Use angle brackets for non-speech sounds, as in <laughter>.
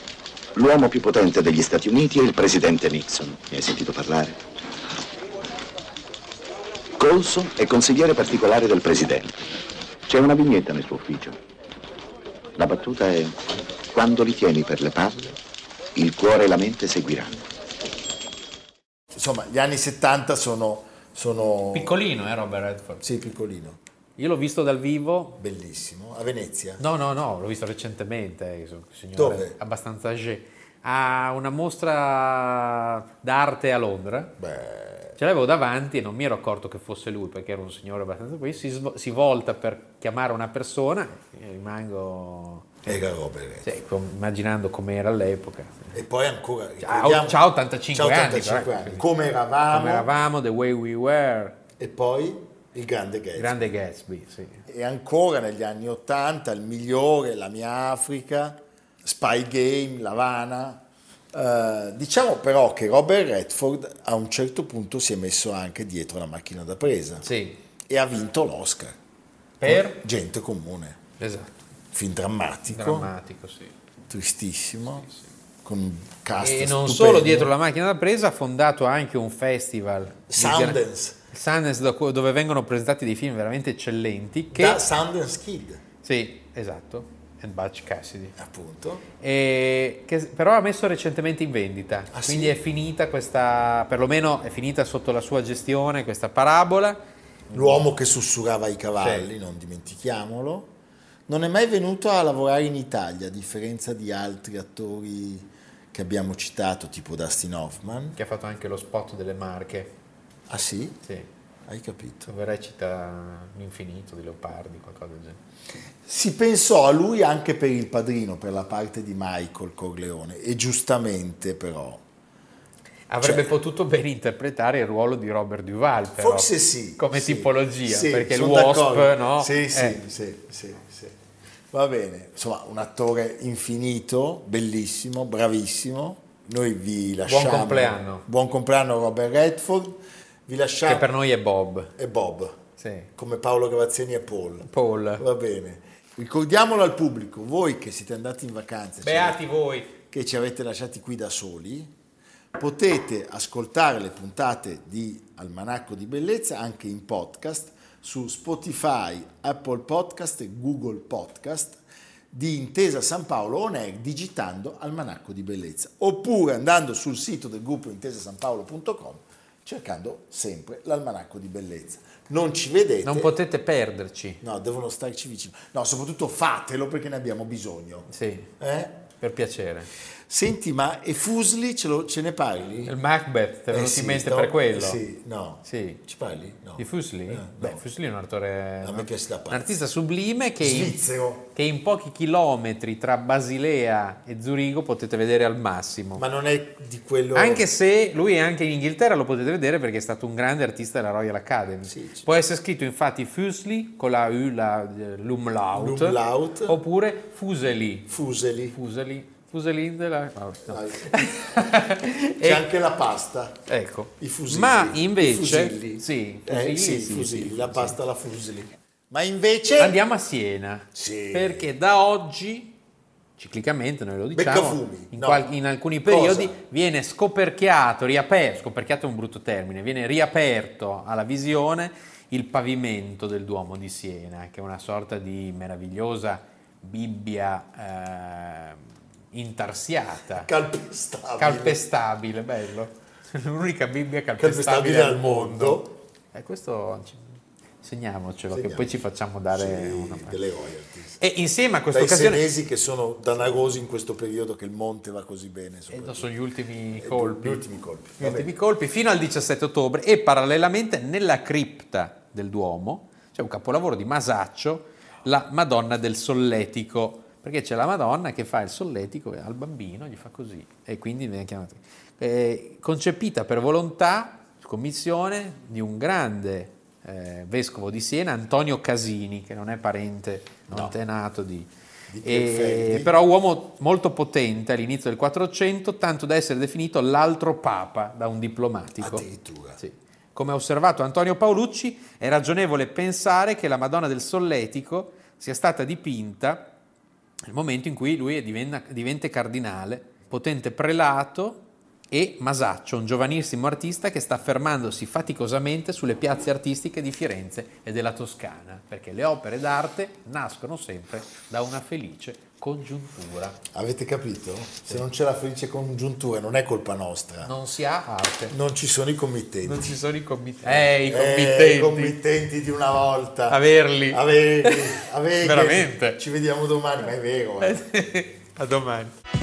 L'uomo più potente degli Stati Uniti è il presidente Nixon. Ne hai sentito parlare? Colson è consigliere particolare del presidente. C'è una vignetta nel suo ufficio. La battuta è quando li tieni per le palle, il cuore e la mente seguiranno. Insomma, gli anni 70 sono... sono... Piccolino, eh, Robert Redford. Sì, piccolino, Io l'ho visto dal vivo. bellissimo, a Venezia. No, no, no, l'ho visto recentemente, eh, so- signore, Dove? abbastanza âgé. A una mostra d'arte a Londra. Beh, Ce l'avevo davanti e non mi ero accorto che fosse lui perché era un signore abbastanza poi si, svo- si volta per chiamare una persona e rimango Era Robert. Redford. cioè, com- immaginando com'era all'epoca. E poi ancora... Ciao, ricordiamo- ciao 85 ciao, anni, 85 però, anni. quindi- Come eravamo, Come eravamo, The Way We Were, E poi il grande Gatsby. Grande Gatsby, sì. E ancora negli anni 80 il migliore, la mia Africa, Spy Game, L'Havana. Eh, diciamo però che Robert Redford a un certo punto si è messo anche dietro la macchina da presa Sì, e ha vinto l'Oscar. per? Gente comune, Esatto, film drammatico, drammatico, sì. tristissimo, con un cast E non stupendo. solo dietro la macchina da presa, ha fondato anche un festival. di gran- Sundance, il Sundance da cui- dove vengono presentati dei film veramente eccellenti. Che, da Sundance Kid, Sì, esatto, and Butch Cassidy. appunto. E che s- però ha messo recentemente in vendita, Ah, quindi sì? è finita questa, perlomeno è finita sotto la sua gestione questa parabola. L'uomo che sussurrava i cavalli, Sì. non dimentichiamolo, non è mai venuto a lavorare in Italia, a differenza di altri attori che abbiamo citato, tipo Dustin Hoffman. che ha fatto anche lo spot delle marche. Ah sì? Sì, Hai capito. dove recita l'infinito di Leopardi, qualcosa del genere. Si pensò a lui anche per il padrino, per la parte di Michael Corleone, e giustamente però. Avrebbe Cioè- potuto ben interpretare il ruolo di Robert Duval, però, Forse sì. come sì, tipologia, sì, perché il sono Wasp, d'accordo. no? Sì, sì, Eh. sì, sì, sì. Va bene, insomma, un attore infinito, bellissimo, bravissimo. Noi vi lasciamo. compleanno. Buon compleanno Robert Redford. Vi lasciamo. che per noi è Bob. E Bob, Sì. come Paolo Cavazzini e Paul. Paul. Va bene. Ricordiamolo al pubblico, voi che siete andati in vacanza, e ci Beati voi. che ci avete lasciati qui da soli, potete ascoltare le puntate di Almanacco di Bellezza anche in podcast su Spotify, Apple Podcast e Google Podcast di Intesa San Paolo On Air digitando Almanacco di Bellezza oppure andando sul sito del gruppo intesasanpaolo.com cercando sempre l'Almanacco di Bellezza. Non ci vedete. Non potete perderci. No, devono starci vicino. No, soprattutto fatelo perché ne abbiamo bisogno. Sì, Eh? per piacere. Senti, ma e Fusli ce, lo- ce ne parli? Il Macbeth, te lo Eh venuto sì, in mente sto- per quello. Sì, no. Sì. Ci parli? No. Di Fusli? Eh, no. Beh, Fusli è un attore. A me piace da pazzi. Un artista sublime che in, Svizzero, che in pochi chilometri tra Basilea e Zurigo potete vedere al massimo. ma non è di quello... Anche se lui è anche in Inghilterra, lo potete vedere perché è stato un grande artista della Royal Academy. Sì, sì. Può essere scritto infatti Fusli con la U, la, eh, l'umlaut, L'umlaut. oppure Fuseli. Fuseli. Fuseli. Fuseli della... no, no. Ah, C'è anche la pasta. Ecco. I fusilli. Ma invece... I fusilli. Sì, Eh, fusilli, sì, i sì, fusilli, sì, la sì. pasta alla fuseli. Ma invece... Andiamo a Siena. Sì. Perché da oggi, ciclicamente noi lo diciamo, Beccafumi, in, no. in alcuni periodi Cosa? viene scoperchiato, riaperto, scoperchiato è un brutto termine, viene riaperto alla visione il pavimento del Duomo di Siena, che è una sorta di meravigliosa Bibbia eh, intarsiata, Calpestabile. calpestabile, bello. L'unica Bibbia calpestabile, Calpestabile al mondo. E questo ci- segniamocelo, che Segniamo. poi ci facciamo dare Sì, una delle royalties. e insieme a questa Dai occasione senesi che sono danagosi in questo periodo che il monte va così bene. soprattutto. Eh, sono gli ultimi colpi. Gli ultimi colpi. Gli Va ultimi bene. colpi fino al 17 ottobre e parallelamente nella cripta del Duomo c'è un capolavoro di Masaccio, la Madonna del Solletico, perché c'è la Madonna che fa il solletico al bambino, gli fa così e quindi viene chiamata. Eh, concepita per volontà, commissione di un grande eh, vescovo di Siena, Antonio Casini, che non è parente, non antenato di... Di e- Pierfetti. però uomo molto potente all'inizio del 400, tanto da essere definito l'altro papa da un diplomatico. Addirittura. Sì. Come ha osservato Antonio Paolucci, è ragionevole pensare che la Madonna del Solletico sia stata dipinta nel momento in cui lui diventa, diventa cardinale, potente prelato e Masaccio, un giovanissimo artista che sta affermandosi faticosamente sulle piazze artistiche di Firenze e della Toscana, perché le opere d'arte nascono sempre da una felice congiuntura. Avete capito? Se non c'è la felice congiuntura non è colpa nostra. Non si ha arte, Non ci sono i committenti. non ci sono i committenti. Eh, i Eh, committenti. i committenti di una volta. Averli. Averli. <laughs> Averli. Veramente. Ci vediamo domani, ma è vero. eh. A domani.